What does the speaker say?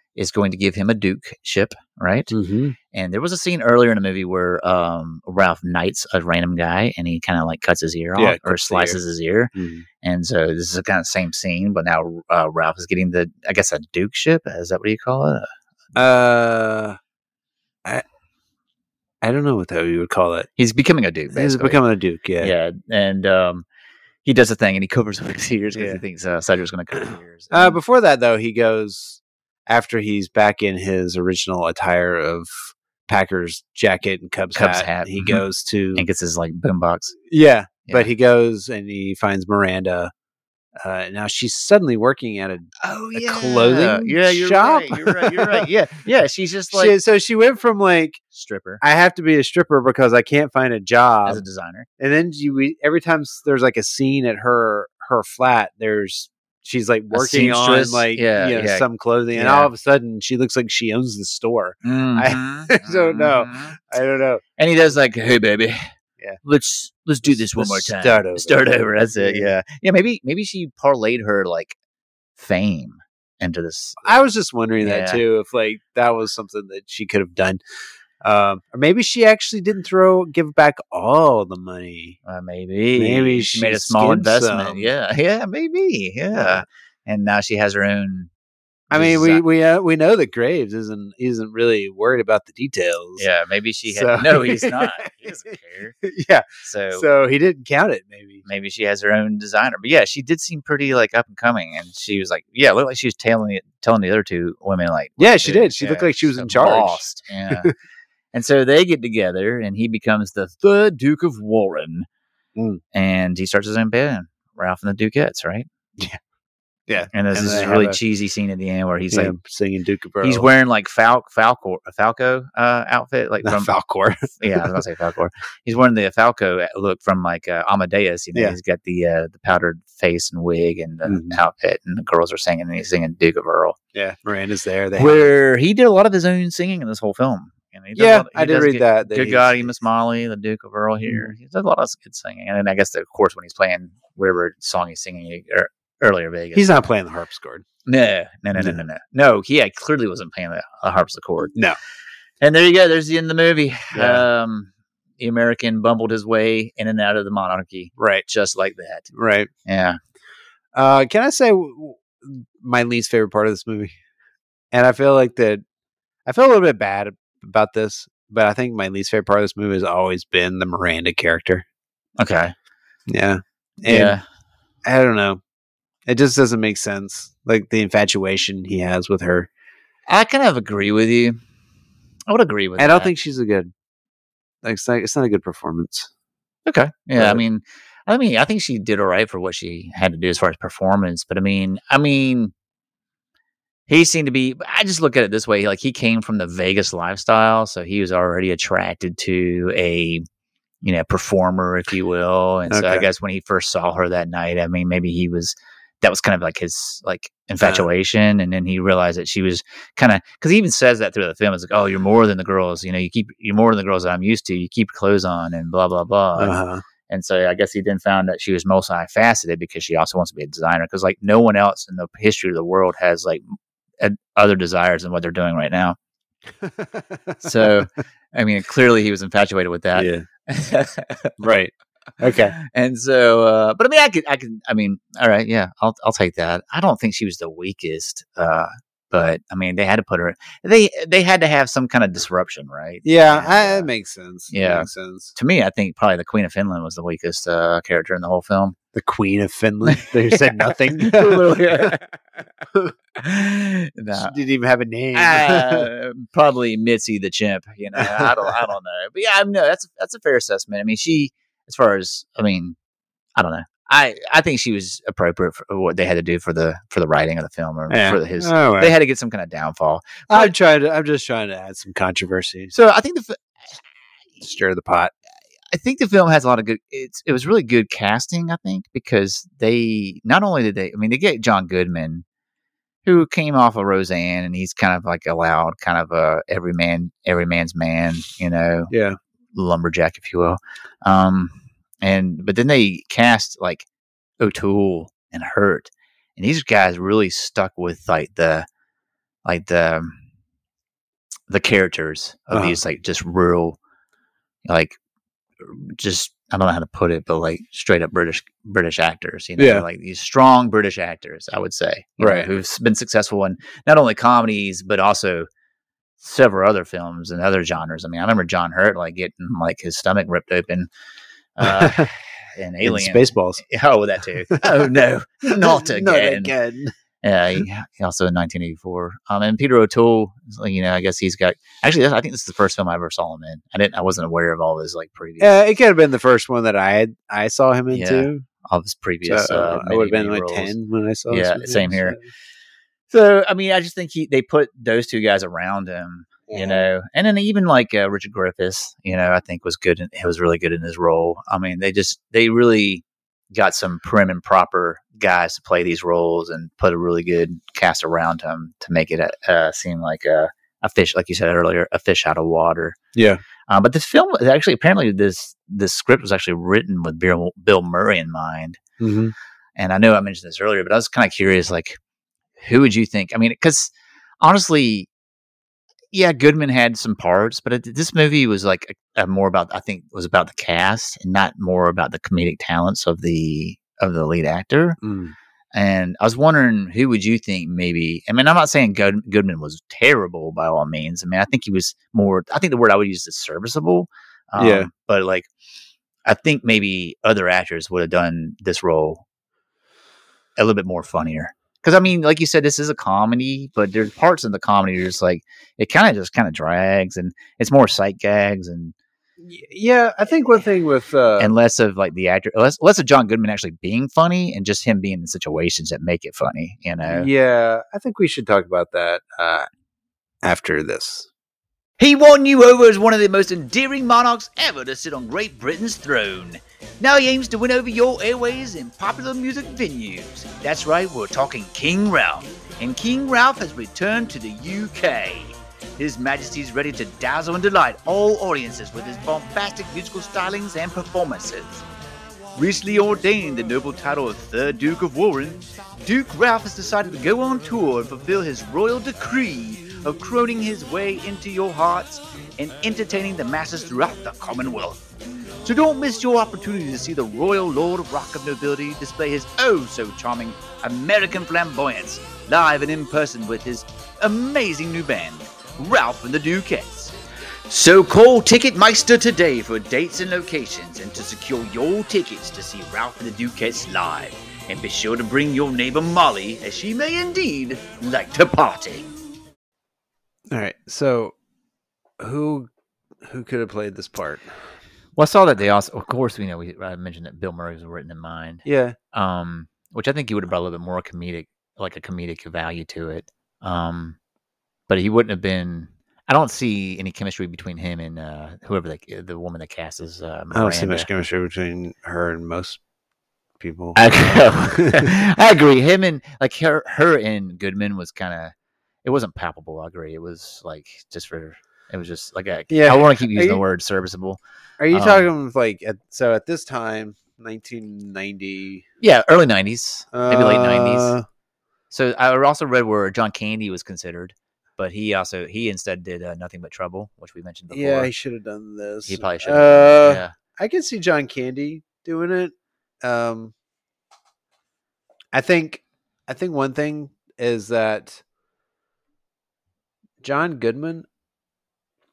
is going to give him a dukeship, right? Mm-hmm. And there was a scene earlier in the movie where um, Ralph knights a random guy and he kind of like cuts his ear off Yeah, cuts the or ear. slices his ear. And so this is kind of same scene, but now uh, Ralph is getting the, I guess, a dukeship. Is that what you call it? Uh I I don't know what that you would call it. He's becoming a duke. Basically. He's becoming a duke, yeah. yeah. and um, he does a thing and he covers up his ears because Yeah. he thinks uh, Cedric's going to cover his ears. Uh, And- before that, though, he goes after he's back in his original attire of Packers jacket and Cubs, Cubs hat, hat, He mhm. goes to and gets his like boombox. yeah, but Yeah. he goes and he finds Miranda. Uh, now she's suddenly working at a. Oh a clothing yeah, you're shop? right, you're right, you're right. Yeah, yeah. She's just like she, so she went from like stripper I have to be a stripper because I can't find a job, as a designer. and then you we- every time s- there's like a scene at her her flat, there's she's like working on seamstress? like Yeah, you know, yeah. some clothing, and Yeah. all of a sudden she looks like she owns the store. I don't know. Mhm. I don't know. And he does like, "Hey, baby, Yeah. let's let's do this one Let's more time. start over. Start over. That's it. Yeah. Yeah, yeah. Maybe maybe she parlayed her like fame into this. I was just wondering that Yeah. too, if like that was something that she could have done. Um, or maybe she actually didn't throw give back all the money. Uh, maybe. Maybe she made she a small skimmed investment. some. Yeah, yeah, maybe. Yeah. Yeah. and now she has her own. I mean, we design- we uh, we know that Graves isn't isn't really worried about the details. Yeah, maybe she had. So- No, he's not. He doesn't care. yeah. So, So he didn't count it. Maybe. maybe she has her own designer. But yeah, she did seem pretty like up and coming, and she was like, yeah, it looked like she was telling it, telling the other two women like, Yeah, she "Dude, did. She looked yeah, like she was so in charge. uh, lost." Yeah. And so they get together, and he becomes the third Duke of Warren, Mm. and he starts his own band, Ralph and the Dukettes, right? Yeah. Yeah. And there's And they this have really a- cheesy scene at the end where he's Yeah, like, singing Duke of Earl. he's wearing like Fal- Falco Falco uh, outfit, like from Falcor. yeah, I was gonna say Falcor. He's wearing the Falco look from like uh, Amadeus. You know, Yeah. he's got the uh, the powdered face and wig and the Mhm. outfit, and the girls are singing, and he's singing Duke of Earl, yeah, Miranda's there. They have- where he did a lot of his own singing in this whole film. You He does a yeah, lot- he I did does read get- that. that Good he's- Mm-hmm. God, Emus Molly, the Duke of Earl here. He does a lot of good singing. And then I guess, of course, when he's playing whatever song he's singing er, earlier, Vegas. He's not playing the harpsichord. no, no, no, no, no, no. No, he yeah, clearly wasn't playing the, the harpsichord. No. And there you go. There's the end of the movie. Yeah. Um, the American bumbled his way in and out of the monarchy Right. just like that. Right. Yeah. Uh, can I say w- w- my least favorite part of this movie? And I feel like that I feel a little bit bad about this, but I think my least favorite part of this movie has always been the Miranda character. Okay. Yeah. And Yeah. I don't know. It just doesn't make sense. Like the infatuation he has with her. I kind of agree with you. I would agree with I don't that. think she's a good like it's not, it's not a good performance. Okay. Yeah. I Right. mean, I mean, I think she did all right for what she had to do as far as performance. But I mean, I mean, he seemed to be. I just look at it this way: like he came from the Vegas lifestyle, so he was already attracted to a, you know, performer, if you will. And so I Okay. guess when he first saw her that night, I mean, maybe he was. That was kind of like his like infatuation, and then he realized that she was kind of because he even says that through the film. It's like, oh, you're more than the girls. You know, you keep you're more than the girls that I'm used to. You keep your clothes on and blah blah blah. Uh-huh. And so I guess he then found that she was multifaceted because she also wants to be a designer. Because like no one else in the history of the world has like a- other desires than what they're doing right now. So I mean, clearly he was infatuated with that. yeah. Right. And so, uh, but I mean, I could, I could, I mean, all right, yeah, I'll, I'll take that. I don't think she was the weakest, uh, but I mean, they had to put her. They, they had to have some kind of disruption, right? Yeah, And, I, uh, it makes sense. It yeah. makes sense. to me, I think probably the Queen of Finland was the weakest uh, character in the whole film. The Queen of Finland. They said nothing. Literally. She Nah. didn't even have a name. Uh, probably Mitzi the chimp. You know, I don't, I don't know, but yeah, I know that's that's a fair assessment. I mean, she, as far as I mean, I don't know. I I think she was appropriate for what they had to do for the for the writing of the film or Yeah. for his. All right. They had to get some kind of downfall. I'm trying to. I'm just trying to add some controversy. So I think the f- Stir the pot. I think the film has a lot of good. It's it was really good casting, I think, because they not only did they, I mean, they get John Goodman, who came off of Roseanne, and he's kind of like a loud, kind of a every man, every man's man, you know, Yeah. lumberjack, if you will. Um, and but then they cast like O'Toole and Hurt, and these guys really stuck with like the like the um, the characters of Uh-huh. these like just real like just I don't know how to put it, but like straight up British British actors, you know, Yeah. like these strong British actors, I would say, you know, Right. who've s- been successful in not only comedies but also several other films and other genres. I mean, I remember John Hurt like getting like his stomach ripped open uh, in And Alien. Spaceballs. Oh, that too. Oh no, not again. again. Yeah, he, he also in 1984. Um, and Peter O'Toole, so, you know, I guess he's got. Actually, that's- I think this is the first film I ever saw him in. I didn't. I wasn't aware of all his like previous, Yeah, it could have been the first one that I had, I saw him Yeah. into. all his previous. so uh, I many, would have been many like roles. ten when I saw. Yeah, this movie, same here. so- So I mean, I just think he they put those two guys around him, you know, and then even like uh, Richard Griffiths, you know, I think was good. In, he was really good in his role. I mean, they just they really got some prim and proper guys to play these roles and put a really good cast around him to make it uh, seem like a, a fish, like you said earlier, a fish out of water. Yeah. Uh, but this film was actually apparently this this script was actually written with Bill, Bill Murray in mind Mhm. and I know I mentioned this earlier, but I was kind of curious, like, who would you think? I mean, because honestly, yeah, Goodman had some parts, but it, this movie was like a, a more about I think was about the cast and not more about the comedic talents of the of the lead actor. Mm. And I was wondering, who would you think maybe? I mean, I'm not saying Good, Goodman was terrible by all means. I mean, I think he was more. I think the word I would use is serviceable. Um, Yeah. But like, I think maybe other actors would have done this role a little bit more funnier. Because I mean, like you said, this is a comedy, but there's parts of the comedy that's like it kind of just kind of drags, and it's more sight gags and Y- Yeah, I think one thing with uh, and less of like the actor, less less of John Goodman actually being funny, and just him being in situations that make it funny. You know. yeah, I think we should talk about that uh, after this. He won you over as one of the most endearing monarchs ever to sit on Great Britain's throne. Now he aims to win over your airways in popular music venues. That's right, we're talking King Ralph. And King Ralph has returned to the UK. His Majesty's ready to dazzle and delight all audiences with his bombastic musical stylings and performances. Recently ordained the noble title of Third Duke of Warren, Duke Ralph has decided to go on tour and fulfill his royal decree of croning his way into your hearts and entertaining the masses throughout the Commonwealth. So don't miss your opportunity to see the Royal Lord of Rock of Nobility display his oh so charming American flamboyance live and in person with his amazing new band, Ralph and the Dukettes. So call Ticketmeister today for dates and locations and to secure your tickets to see Ralph and the Dukettes live. And be sure to bring your neighbor Molly, as she may indeed like to party. All right. So who who could have played this part? Well, I saw that they also, of course, we know we I mentioned that Bill Murray was written in mind. Yeah. um, which I think he would have brought a little bit more comedic, like a comedic value to it. Um, but he wouldn't have been. I don't see any chemistry between him and uh, whoever the, the woman that casts is. Uh, I don't see Miranda. much chemistry between her and most people. I, I agree. Him and like her, her and Goodman was kind of. It wasn't palpable. I agree. It was like just for. It was just like I, Yeah, I want to keep using the you- word serviceable. Are you Um, talking like at, so at this time, 1990, Yeah, early nineties, maybe late nineties. uh, So I also read where John Candy was considered, but he also he instead did uh, nothing but trouble, which we mentioned before. Yeah, he should have done this. he probably should. Uh, yeah, I can see John Candy doing it. Um, I think I think one thing is that John Goodman